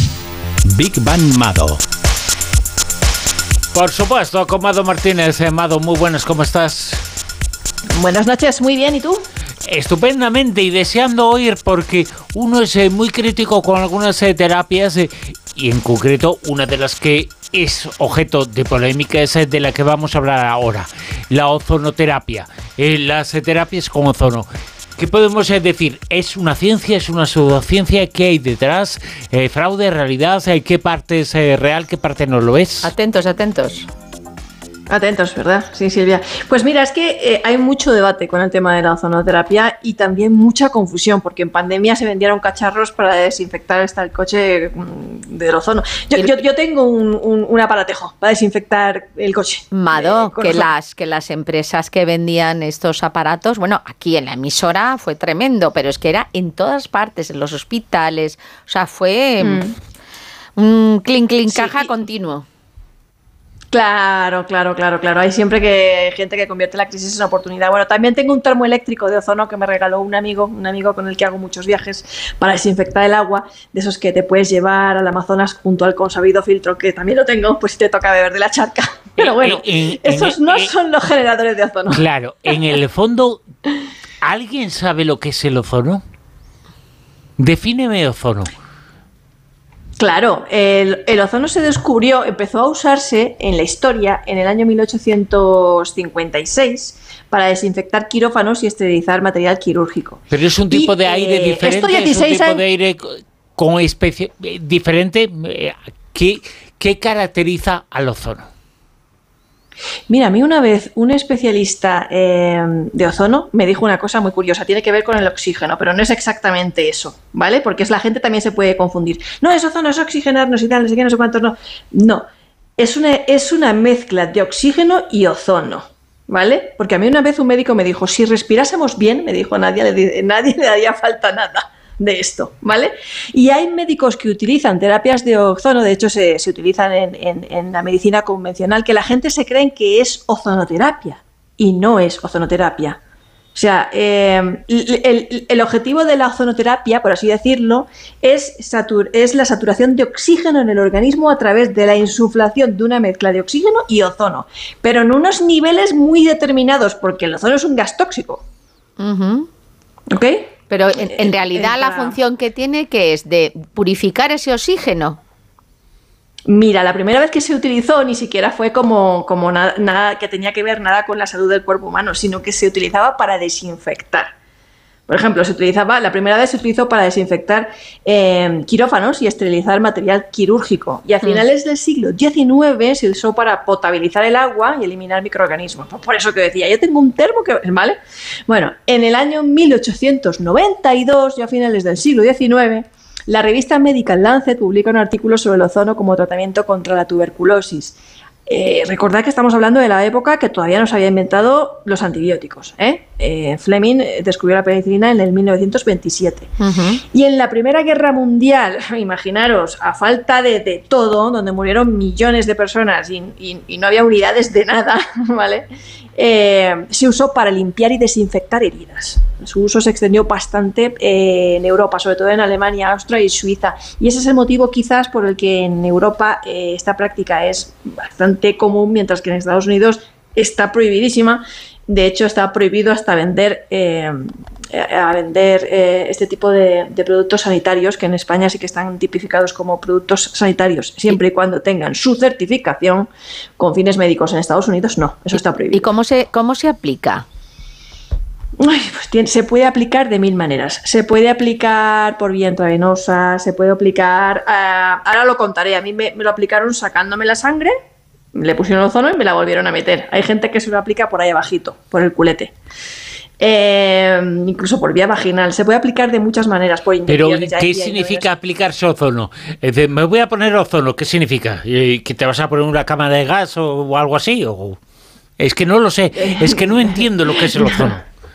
Big Bang Mado. Por supuesto, con Mado Martínez. Eh, Mado, muy buenas, ¿cómo estás? Buenas noches, muy bien, ¿y tú? Estupendamente y deseando oír porque uno es eh, muy crítico con algunas eh, terapias eh, y en concreto una de las que es objeto de polémica es de la que vamos a hablar ahora, la ozonoterapia, las terapias con ozono. ¿Qué podemos decir? ¿Es una ciencia? ¿Es una pseudociencia? ¿Qué hay detrás? ¿Fraude? ¿Realidad? ¿Qué parte es real? ¿Qué parte no lo es? Atentos, atentos. Atentos, ¿verdad? Sí, Silvia. Pues mira, es que eh, hay mucho debate con el tema de la ozonoterapia y también mucha confusión, porque en pandemia se vendieron cacharros para desinfectar hasta el coche mm, del ozono. Yo, yo- yo tengo un, un- un aparatejo para desinfectar el coche. Mado, Eh, que ozono. las, que las empresas que vendían estos aparatos, bueno, aquí en la emisora fue tremendo, pero es que era en todas partes, en los hospitales, o sea, fue Mm. un clink clink Sí, caja y- continuo. Claro, claro, claro, claro. Hay siempre que gente que convierte la crisis en oportunidad. Bueno, también tengo un termoeléctrico de ozono que me regaló un amigo, un amigo con el que hago muchos viajes para desinfectar el agua, de esos que te puedes llevar al Amazonas junto al consabido filtro, que también lo tengo, pues si te toca beber de la charca. Pero bueno, Eh, eh, esos en- no eh, son los generadores de ozono. Claro, en el fondo, ¿alguien sabe lo que es el ozono? Defíneme ozono. Claro, el, el ozono se descubrió, empezó a usarse en la historia en el año 1856 para desinfectar quirófanos y esterilizar material quirúrgico. Pero es un Y, tipo de aire eh, diferente, esto es un 16 tipo años- de aire co- con especie eh, diferente. eh, ¿Qué, qué caracteriza al ozono? Mira, a mí una vez un especialista eh, de ozono me dijo una cosa muy curiosa, tiene que ver con el oxígeno, pero no es exactamente eso, ¿vale? Porque es la gente también se puede confundir. No, es ozono, es oxigenarnos y tal, no sé qué, no sé cuántos, no. No, es una, es una mezcla de oxígeno y ozono, ¿vale? Porque a mí una vez un médico me dijo, si respirásemos bien, me dijo, nadie le, di- nadie le haría falta nada de esto, ¿vale? Y hay médicos que utilizan terapias de ozono, de hecho se, se utilizan en, en- en la medicina convencional, que la gente se cree que es ozonoterapia y no es ozonoterapia. O sea, eh, el, el- el objetivo de la ozonoterapia, por así decirlo, es, satur- es la saturación de oxígeno en el organismo a través de la insuflación de una mezcla de oxígeno y ozono, pero en unos niveles muy determinados, porque el ozono es un gas tóxico, Ujú. ¿ok? Pero en, en Eh, realidad la función que tiene que es de purificar ese oxígeno. Mira, la primera vez que se utilizó ni siquiera fue como, como na- nada que tenía que ver nada con la salud del cuerpo humano, sino que se utilizaba para desinfectar. Por ejemplo, se utilizaba, la primera vez se utilizó para desinfectar eh, quirófanos y esterilizar material quirúrgico. Y a finales del siglo XIX se usó para potabilizar el agua y eliminar microorganismos. Pues por eso que decía, yo tengo un termo que. ¿Vale? Bueno, en el año 1892, ya a finales del siglo XIX, la revista Medical Lancet publica un artículo sobre el ozono como tratamiento contra la tuberculosis. Eh, recordad que estamos hablando de la época que todavía no se había inventado los antibióticos. ¿eh? Eh, Fleming eh, descubrió la penicilina en el 1927. Ujú. Y en la Primera Guerra Mundial, imaginaros, a falta de, de todo, donde murieron millones de personas y, y- y no había unidades de nada, ¿vale? Eh, se usó para limpiar y desinfectar heridas. Su uso se extendió bastante eh, en Europa, sobre todo en Alemania, Austria y Suiza. Y ese es el motivo quizás por el que en Europa eh, esta práctica es bastante común, mientras que en Estados Unidos está prohibidísima. De hecho, está prohibido hasta vender, eh, a vender eh, este tipo de, de productos sanitarios que en España sí que están tipificados como productos sanitarios, siempre y cuando tengan su certificación con fines médicos. En Estados Unidos no, eso está prohibido. ¿Y cómo se, cómo se aplica? Ay, pues tiene- se puede aplicar de mil maneras. Se puede aplicar por vía intravenosa, se puede aplicar. ah, ahora lo contaré. A mí me, me lo aplicaron sacándome la sangre, le pusieron ozono y me la volvieron a meter. Hay gente que se lo aplica por ahí abajito, por el culete. Eh, incluso por vía vaginal. Se puede aplicar de muchas maneras. Por Pero, ¿qué significa aplicarse ozono? Es decir, me voy a poner ozono, ¿qué significa? ¿Y ¿Que te vas a poner una cámara de gas o, o algo así? O, es que no lo sé, es que no entiendo lo que es el ozono.